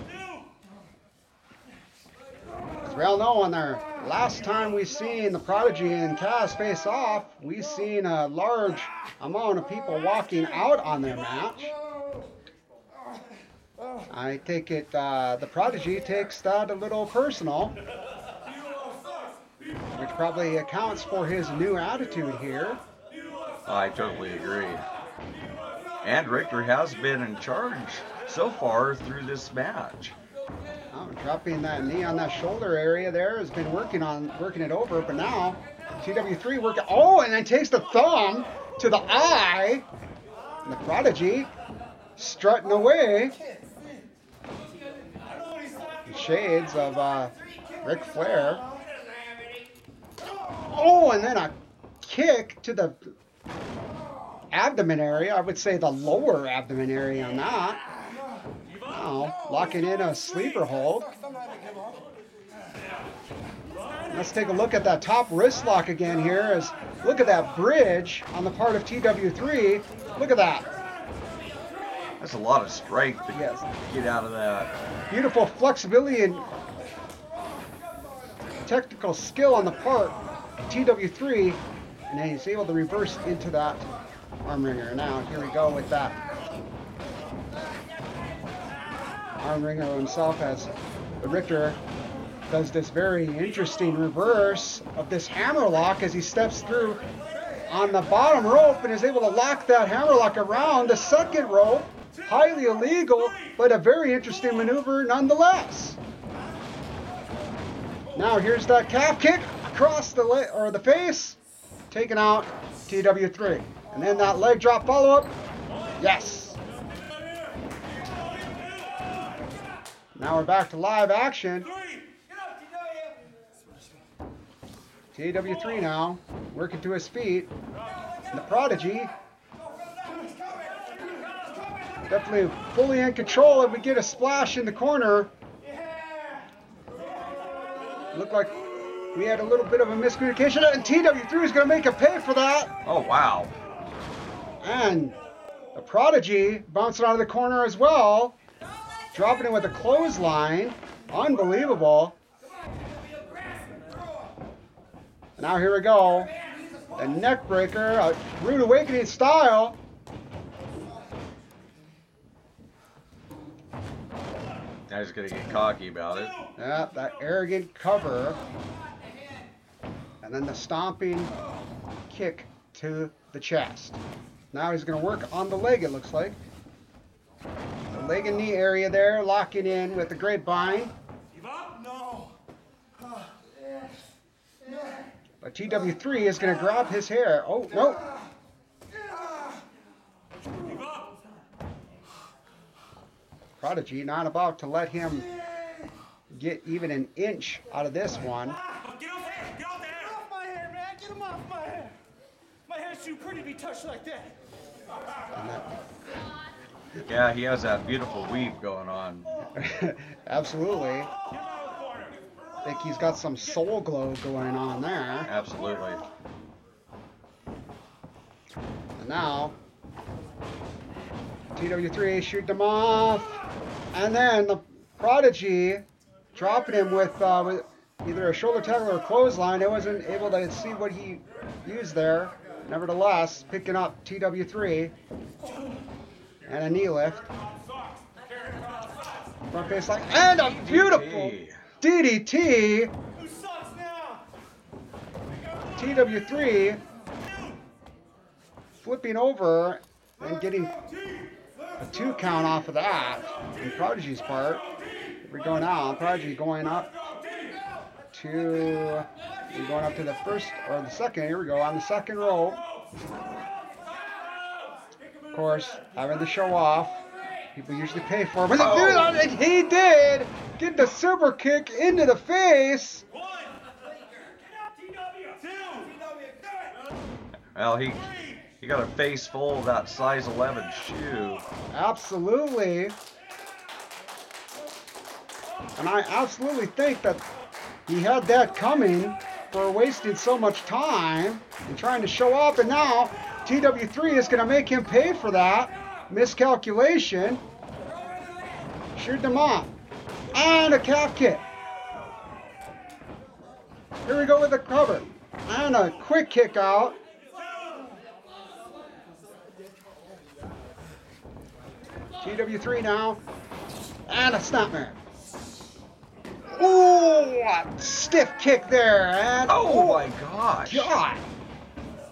We all know, on our last time we seen the Prodigy and Kaz face off, we seen a large amount of people walking out on their match. I take it uh, the Prodigy takes that a little personal, which probably accounts for his new attitude here. I totally agree. And Richter has been in charge so far through this match. Oh, dropping that knee on that shoulder area there has been working on working it over, but now TW3 working. Oh, and then takes the thumb to the eye. And the Prodigy strutting away. The shades of uh, Ric Flair. Oh, and then a kick to the abdomen area. I would say the lower abdomen area on that. now locking in a sleeper hold. Let's take a look at that top wrist lock again here. As look at that bridge on the part of TW3. Look at that. That's a lot of strength to Yes. get out of that. Beautiful flexibility and technical skill on the part of TW3. And then he's able to reverse into that arm wringer. Now, here we go with that. Arm wringer himself as the Richter does this very interesting reverse of this hammer lock as he steps through on the bottom rope and is able to lock that hammer lock around the second rope. Highly illegal, but a very interesting maneuver nonetheless. Now here's that calf kick across the leg or the face, taking out TW3, and then that leg drop follow up. Yes. Now we're back to live action. TW3 now working to his feet. And the Prodigy definitely fully in control if we get a splash in the corner. Looked like we had a little bit of a miscommunication, and TW3 is going to make a pay for that. Oh, wow. And the Prodigy bouncing out of the corner as well, dropping it with a clothesline. Unbelievable. Now here we go. The neck breaker, a rude awakening style. Going to get cocky about it. Yeah, that arrogant cover. And then the stomping kick to the chest. Now he's to work on the leg, it looks like. The leg and knee area there, locking in with the grapevine. Give up? No. But TW3 is to grab his hair. Oh, no. Give up. Prodigy not about to let him get even an inch out of this one. Get off there. Get off there. Get off my hair, man. Get him off my hair. My hair's too pretty to be touched like that. Yeah, he has that beautiful weave going on. Absolutely. Get him out of the corner. I think he's got some soul glow going on there. Absolutely. And now, TW3 shoot them off. And then the Prodigy dropping him with, uh, with either a shoulder tackle or a clothesline. I wasn't able to see what he used there. Nevertheless, picking up TW3 and a knee lift. Front face lock and a beautiful DDT. DDT. Who sucks now? TW3 flipping over and getting a two count off of that in Prodigy's part. Here we go now. Prodigy going up to we're going up to the first or the second. Here we go on the second row. Of course, having the show off. People usually pay for it, but Oh. they he did get the super kick into the face. One. Get up, TW. Two. Well, he he got a face full of that size 11 shoe. Absolutely. And I absolutely think that he had that coming for wasting so much time and trying to show up. And now TW3 is going to make him pay for that miscalculation. Shoot them off. And a calf kick. Here we go with the cover. And a quick kick out. TW3 now. And a snapmare. Ooh, a stiff kick there. And oh, oh my gosh. God.